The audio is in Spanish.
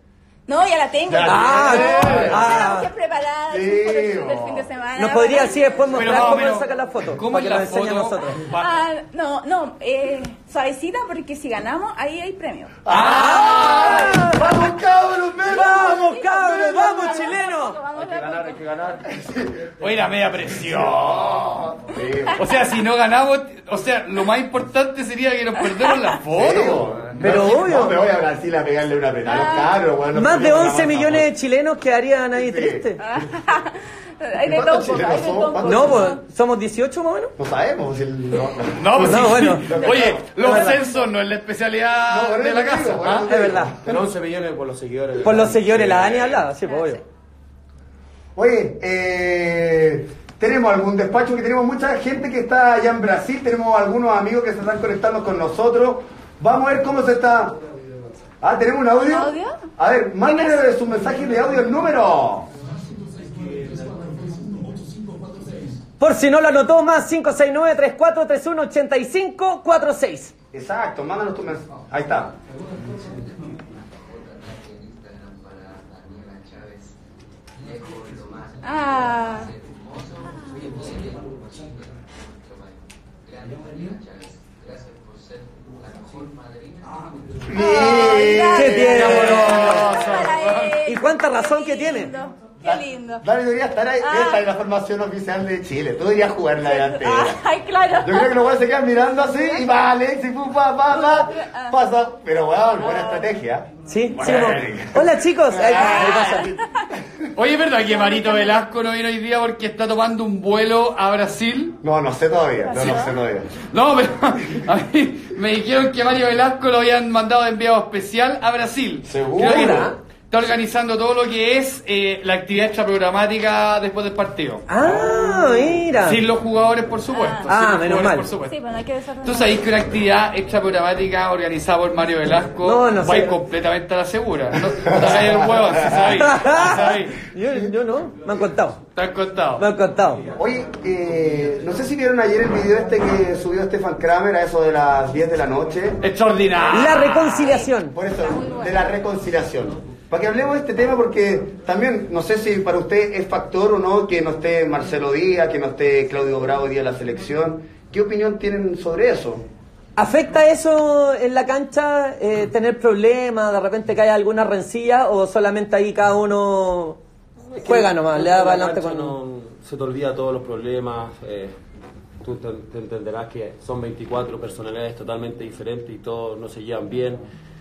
No, ya la tengo. Ya, Ah, ya. ah. Mujer preparada, Sí, el- bo. fin de semana. ¿Nos podría así después Pero mostrar más o cómo menos, se saca la foto? ¿Cómo para que la nos enseñe a nosotros. Ah, no, no, eh, suavecita porque si ganamos, ahí hay premio. ¡Ah! ¡Vamos, cabros! ¡Vamos, cabros! ¡Vamos, chilenos! Hay que ganar, hay que ganar. Oye, la media presión. Sí, O sea, si no ganamos, o sea, lo más importante sería que nos perdemos la foto. Pero obvio. No, me voy a Brasil a pegarle una apretada a los cabros, weón, no Más de podemos 11 ganar millones de chilenos quedarían ahí Sí. tristes. hay de ¿Cuántos todo, chilenos hay de somos? todo. ¿Cuántos No, pues, ¿somos 18 más o menos? No sabemos si el... No, pues No, sí. bueno. Oye, los censos no es la especialidad No, de la casa. digo, ¿ah? Es verdad. Pero 11 millones por los seguidores. Por los seguidores, la Dani hablaba, sí, pues obvio. Oye, eh, tenemos algún despacho que tenemos mucha gente que está allá en Brasil, tenemos algunos amigos que se están conectando con nosotros. Vamos a ver cómo se está. Ah, tenemos un audio. ¿Un audio? A ver, mándenle sus mensajes de audio el número. Por si no lo anotó, más 569-3431-8546. Exacto, mándanos tu mensaje. Ahí está. Ah, ¡Qué para él. Y cuánta razón que tiene. Qué lindo. Dale debería estar ahí. Ah. Esta es la formación oficial de Chile. Tú deberías jugar en la delantera. Ay, claro. Yo creo que los weones se quedan mirando así y va Alex y pum, pa, pa, pa, pasa. Pero weón, buena estrategia. Sí, Hola chicos. Ahí, ahí pasa. Oye, ¿es verdad que Marito Velasco no vino hoy día porque está tomando un vuelo a Brasil? No, no sé todavía. No, no sé todavía. No, pero a mí me dijeron que Mario Velasco lo habían mandado de enviado especial a Brasil. ¿Seguro? Creo que ¿Verdad? Está organizando todo lo que es eh, la actividad extra programática después del partido. Ah, mira. Sin los jugadores, por supuesto. Ah, sin menos mal. por supuesto. Sí, pero no hay que. ¿Tú sabés que una actividad extra programática organizada por Mario Velasco No, no va a ir sé. completamente a la segura? No, no te hagas el huevo, si sabéis, si sabéis. Yo, yo no, me han contado. Te han contado. Me han contado. Oye, eh, no sé si vieron ayer el video este que subió Stefan Kramer a eso de las 10 de la noche. Extraordinario. La reconciliación. Por eso, de la reconciliación. Para que hablemos de este tema, porque también no sé si para usted es factor o no que no esté Marcelo Díaz, que no esté Claudio Bravo hoy día en la selección. ¿Qué opinión tienen sobre eso? ¿Afecta eso en la cancha, eh, tener problemas, de repente que haya alguna rencilla o solamente ahí cada uno juega nomás, le da adelante cancha con... no- se te olvida todos los problemas. eh, tú te, te entenderás que son 24 personalidades totalmente diferentes y todos no se llevan bien.